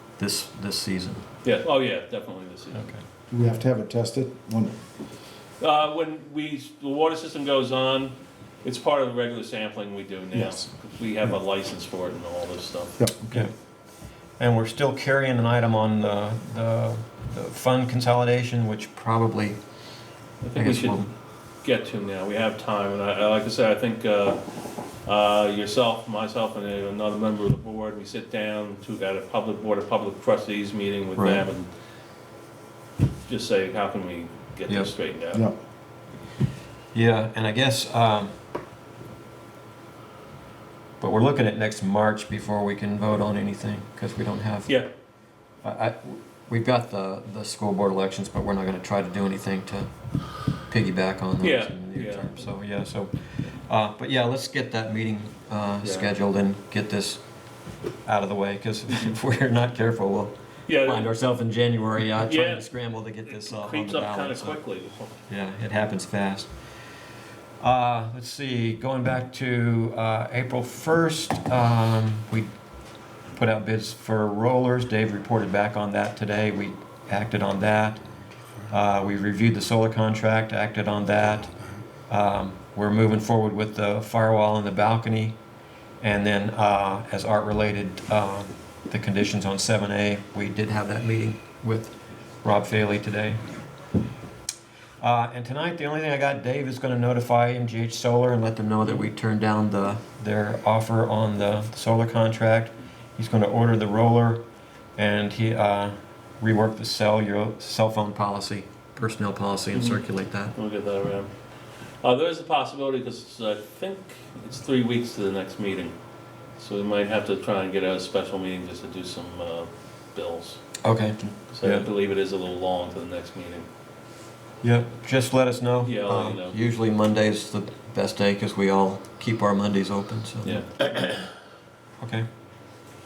this, this season. Yes, oh yeah, definitely this season. Do we have to have it tested? When- Uh, when we, the water system goes on, it's part of the regular sampling we do now. Yes. We have a license for it and all this stuff. Yep, Okay. And we're still carrying an item on the, the, the fund consolidation, which probably, I I think we guess, should will. get to now, we have time, and I, I- like I said, I think, uh, uh, yourself, myself, and another member of the board, we sit down to, at a public, Board of Public Trustees meeting with Right. them and just say, how can we get Yep. this straightened out? yep. Yeah, and I guess, um, but we're looking at next March before we can vote on anything, because we don't have. Yeah, I, I, we've got the, the school board elections, but we're not gonna try to do anything to piggyback on those Yeah, in the near yeah. term, so, yeah, so. Uh, but yeah, let's get that meeting, uh, Yeah. scheduled and get this out of the way, cause if we're not careful, we'll yeah, find ourselves in January, uh, trying Yeah. to scramble to get it this off uh, on creeps the up kinda ballot, so. quickly. Yeah, it happens fast. Uh, let's see, going back to, uh, April first, um, we put out bids for rollers. Dave reported back on that today. We acted on that. Uh, we reviewed the solar contract, acted on that. Um, we're moving forward with the firewall and the balcony. And then, uh, as art related, um, the conditions on seven A, we did have that meeting with Rob Faley today. Uh, and tonight, the only thing I got, Dave is gonna notify MGH Solar and let them know that we turned down the, their offer on the solar contract. He's gonna order the roller and he, uh, rework the cell, your cell phone policy, personnel policy and circulate that. We'll get that around. Uh, there is a possibility, because I think it's three weeks to the next meeting, so we might have to try and get a special meeting just to do some, uh, bills. Okay. So Yeah. I believe it is a little long to the next meeting. Yep, just let us know. Yeah, I'll let Um, you know. Usually Monday's the best day because we all keep our Mondays open, so. Yeah. Okay.